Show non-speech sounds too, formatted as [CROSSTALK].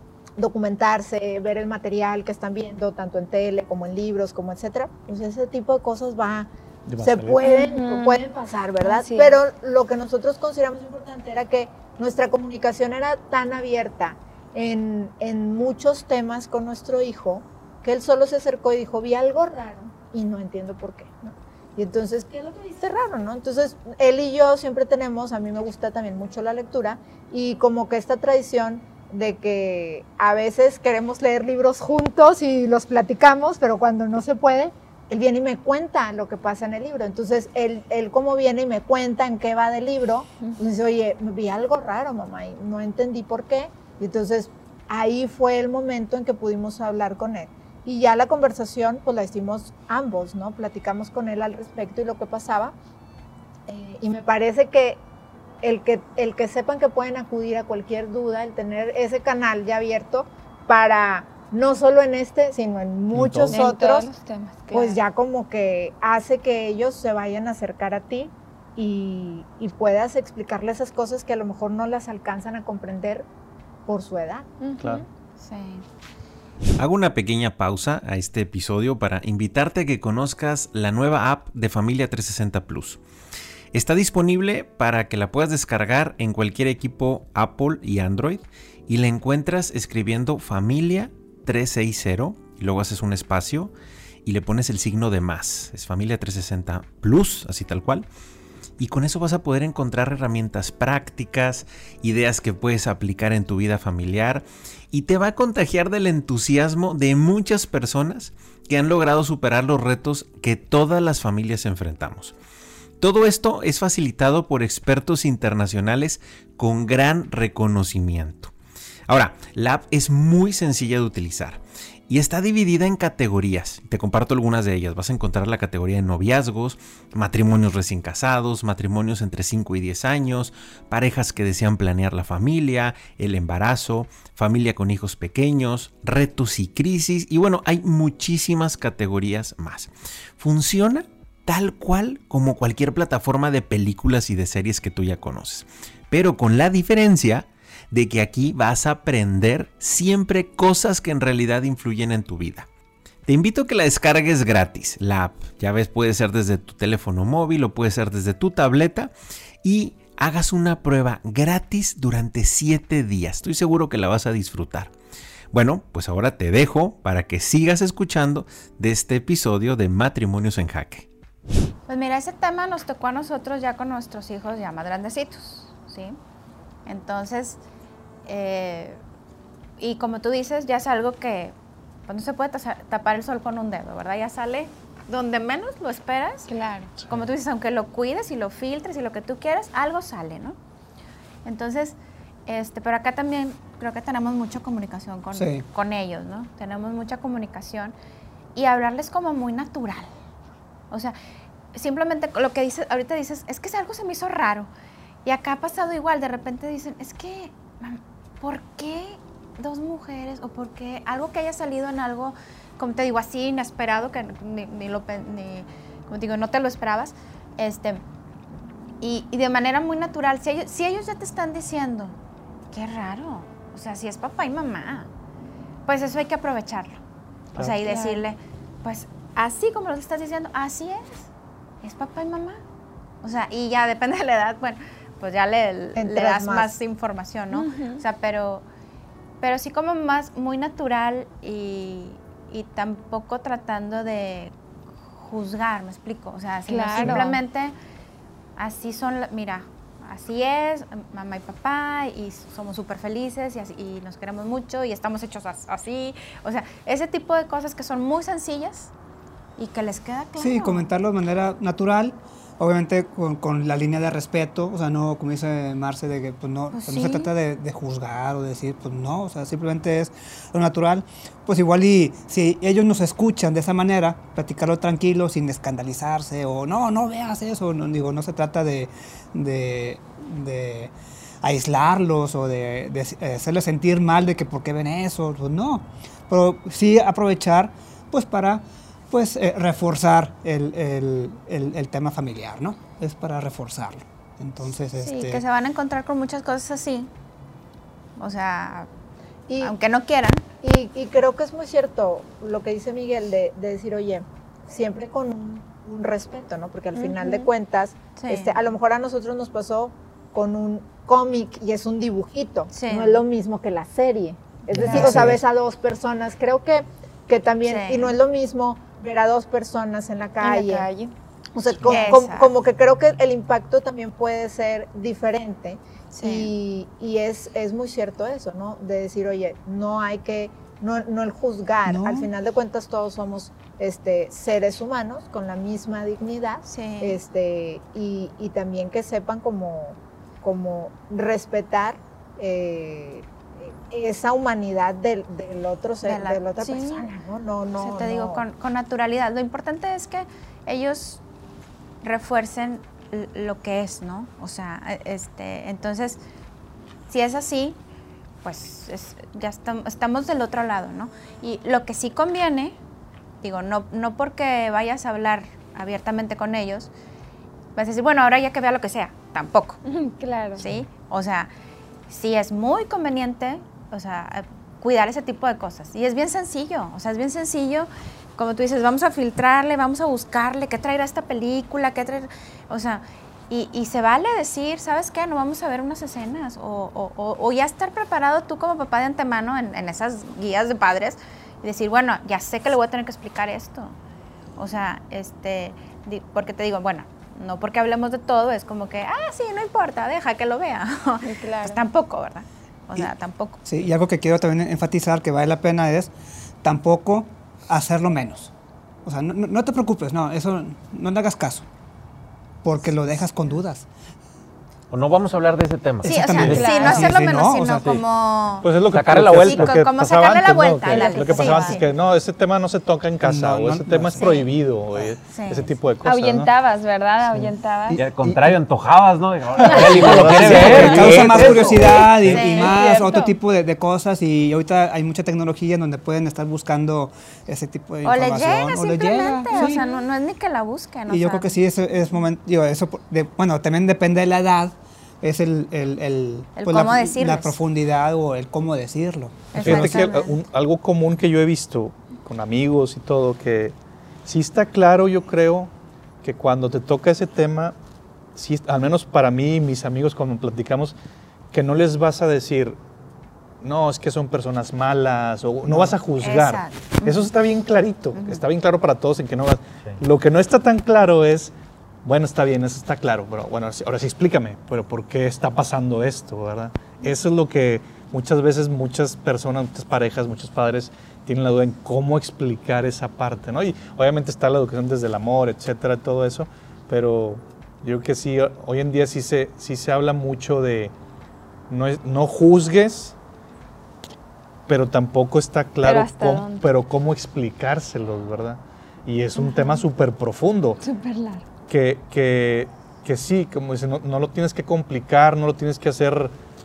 documentarse, ver el material que están viendo, tanto en tele como en libros, como etcétera, pues ese tipo de cosas va, va se pueden, Ujú. pueden pasar, ¿verdad? Es. Pero lo que nosotros consideramos importante era que nuestra comunicación era tan abierta en, en muchos temas con nuestro hijo que él solo se acercó y dijo, vi algo raro y no entiendo por qué. ¿no? Y entonces, ¿qué es lo que viste raro? ¿no? Entonces, él y yo siempre tenemos, a mí me gusta también mucho la lectura y como que esta tradición de que a veces queremos leer libros juntos y los platicamos, pero cuando no se puede, él viene y me cuenta lo que pasa en el libro. Entonces, él, él como viene y me cuenta en qué va del libro, pues dice, oye, vi algo raro, mamá, y no entendí por qué. Y entonces, ahí fue el momento en que pudimos hablar con él. Y ya la conversación, pues la hicimos ambos, ¿no? Platicamos con él al respecto y lo que pasaba. Eh, y me parece que el, que el que sepan que pueden acudir a cualquier duda, el tener ese canal ya abierto para no solo en este, sino en muchos En todos otros, los temas, pues ya como que hace que ellos se vayan a acercar a ti y, y puedas explicarle esas cosas que a lo mejor no las alcanzan a comprender por su edad. Claro. Sí. Hago una pequeña pausa a este episodio para invitarte a que conozcas la nueva app de Familia 360 Plus. Está disponible para que la puedas descargar en cualquier equipo Apple y Android y la encuentras escribiendo Familia 360 y luego haces un espacio y le pones el signo de más. Es Familia 360 Plus, así tal cual. Y con eso vas a poder encontrar herramientas prácticas, ideas que puedes aplicar en tu vida familiar y te va a contagiar del entusiasmo de muchas personas que han logrado superar los retos que todas las familias enfrentamos. Todo esto es facilitado por expertos internacionales con gran reconocimiento. Ahora, la app es muy sencilla de utilizar y está dividida en categorías. Te comparto algunas de ellas. Vas a encontrar la categoría de noviazgos, matrimonios recién casados, matrimonios entre 5 y 10 años, parejas que desean planear la familia, el embarazo, familia con hijos pequeños, retos y crisis. Y bueno, hay muchísimas categorías más. Funciona tal cual como cualquier plataforma de películas y de series que tú ya conoces. Pero con la diferencia de que aquí vas a aprender siempre cosas que en realidad influyen en tu vida. Te invito a que la descargues gratis, la app. Ya ves, puede ser desde tu teléfono móvil o puede ser desde tu tableta y hagas una prueba gratis durante 7 días. Estoy seguro que la vas a disfrutar. Bueno, pues ahora te dejo para que sigas escuchando de este episodio de Matrimonios en Jaque. Pues mira, ese tema nos tocó a nosotros ya con nuestros hijos ya más grandecitos, ¿sí? Entonces, eh, y como tú dices, ya es algo que pues, no se puede tapar el sol con un dedo, ¿verdad? Ya sale donde menos lo esperas. Claro. Como tú dices, aunque lo cuides y lo filtres y lo que tú quieras, algo sale, ¿no? Entonces, este, pero acá también creo que tenemos mucha comunicación con, Sí. con ellos, ¿no? Tenemos mucha comunicación y hablarles como muy natural. O sea, simplemente lo que dices, ahorita dices, es que algo se me hizo raro. Y acá ha pasado igual, de repente dicen, es que, ¿por qué dos mujeres? ¿O por qué algo que haya salido en algo, como te digo, así inesperado, que ni, ni lo, ni, como te digo, no te lo esperabas? Este, y, y de manera muy natural, si ellos, si ellos ya te están diciendo, qué raro, o sea, si es papá y mamá, pues eso hay que aprovecharlo. O sea, y decirle, pues así como lo estás diciendo, así es, es papá y mamá. O sea, y ya depende de la edad, bueno, pues ya le, das más. más. información, ¿no? O sea, pero, pero sí como más muy natural y, y tampoco tratando de juzgar, me explico. O sea, sino Claro. simplemente así son, mira, así es, mamá y papá, y somos súper felices y, así- y nos queremos mucho y estamos hechos as- así. O sea, ese tipo de cosas que son muy sencillas y que les queda claro. Sí, comentarlo de manera natural, obviamente con, con la línea de respeto, o sea, no, como dice Marce, de que pues no, Pues no se sí. trata de, de juzgar o de decir, pues no, o sea, simplemente es lo natural. Pues igual y si ellos nos escuchan de esa manera, platicarlo tranquilo, sin escandalizarse, o no, no veas eso, no, digo, no se trata de, de, de aislarlos o de, de hacerles sentir mal de que por qué ven eso, pues no, pero sí aprovechar pues para pues eh, reforzar el, el- el- el tema familiar, ¿no? Es para reforzarlo. Entonces, Sí, este, que se van a encontrar con muchas cosas así O sea, Y, aunque no quieran. y, y creo que es muy cierto lo que dice Miguel de, de decir, oye, siempre con un, un respeto, ¿no? Porque al final de cuentas, Sí. este, a lo mejor a nosotros nos pasó con un cómic y es un dibujito. Sí. No es lo mismo que la serie. Es decir, o sea, es. ves a dos personas. Creo que, que también, Sí. y no es lo mismo ver a dos personas en la calle. En la calle. O sea, como, como que creo que el impacto también puede ser diferente. Sí. Y, y es, es muy cierto eso, ¿no? De decir, oye, no hay que, no, no el juzgar. No. Al final de cuentas todos somos este, seres humanos con la misma dignidad. Sí. Este, y, y también que sepan como, como respetar eh, esa humanidad del, del otro ser, De de la- otra sí. persona, ¿no? No, no. O sea, te digo, con, con naturalidad. Lo importante es que ellos refuercen lo que es, ¿no? O sea, e- este, entonces, si es así, pues es- ya estam- estamos del otro lado, ¿no? Y lo que sí conviene, digo, no, no porque vayas a hablar abiertamente con ellos, vas a decir, bueno, ahora ya que vea lo que sea, tampoco. [LAUGHS] claro. ¿sí? O sea, sí es muy conveniente, o sea, cuidar ese tipo de cosas. Y es bien sencillo, o sea, es bien sencillo, como tú dices, vamos a filtrarle, vamos a buscarle, qué traerá esta película, qué traer, o sea, y, y se vale decir, ¿sabes qué? No vamos a ver unas escenas, o, o- o- o ya estar preparado tú como papá de antemano en, en esas guías de padres y decir, bueno, ya sé que le voy a tener que explicar esto. O sea, este, porque te digo, bueno, no porque hablemos de todo, es como que, ah, sí, no importa, deja que lo vea. [LAUGHS] Claro. Pues tampoco, ¿verdad? O Y- sea, tampoco. Sí, y algo que quiero también enfatizar que vale la pena es tampoco hacerlo menos. O sea, no te preocupes, no, eso no le hagas caso, porque lo dejas con dudas. O no vamos a hablar de ese tema. Sí, o sea, sí, no hacerlo Sí, sí, menos, no, o sino sea, sí. como... Pues es lo que, Sacarle la vuelta. lo que Como pasaba sacarle la antes, ¿no? vuelta, Que- la- Lo que pasaba sí, antes, sí. que no, ese tema no se toca en casa, No, o no, ese tema no, es sí. prohibido, o Sí. ese tipo de cosas, ¿no? Ahuyentabas, ¿verdad? Ahuyentabas. Y al contrario, antojabas, ¿no? Digo, [LAUGHS] Sí, el hijo lo quiere sí, ver. que ¿qué causa es más curiosidad y, Sí, es más otro tipo de, cosas y ahorita hay mucha tecnología en donde pueden estar buscando ese tipo de información. o le llega, simplemente, o sí. sea, no, es ni que la busquen. Y yo creo que sí, es, es momento, digo, eso, bueno, también depende de la edad, es el, el, el, El pues, la- cómo la, decirles. profundidad o el cómo decirlo. Fíjate que Exactamente. un- algo común que yo he visto con amigos y todo, que sí está claro, yo creo, que cuando te toca ese tema, sí, al menos para mí y mis amigos cuando platicamos, que no les vas a decir, no, es que son personas malas, o no vas a juzgar. Exacto. Eso está bien clarito, está bien claro para todos en que no vas. Lo que no está tan claro es, bueno, está bien, eso está claro, pero bueno, ahora sí explícame, pero ¿por qué está pasando esto, verdad? Eso es lo que muchas veces muchas personas, muchas parejas, muchos padres tienen la duda en cómo explicar esa parte, ¿no? Y obviamente está la educación desde el amor, etcétera, todo eso, pero yo creo que sí, hoy en día sí se, sí se habla mucho de no, es- no juzgues, pero tampoco está claro cómo, pero cómo explicárselos, ¿verdad? Y es un tema súper profundo Súper largo. Que, que, que sí, como dice, no, no lo tienes que complicar, no lo tienes que hacer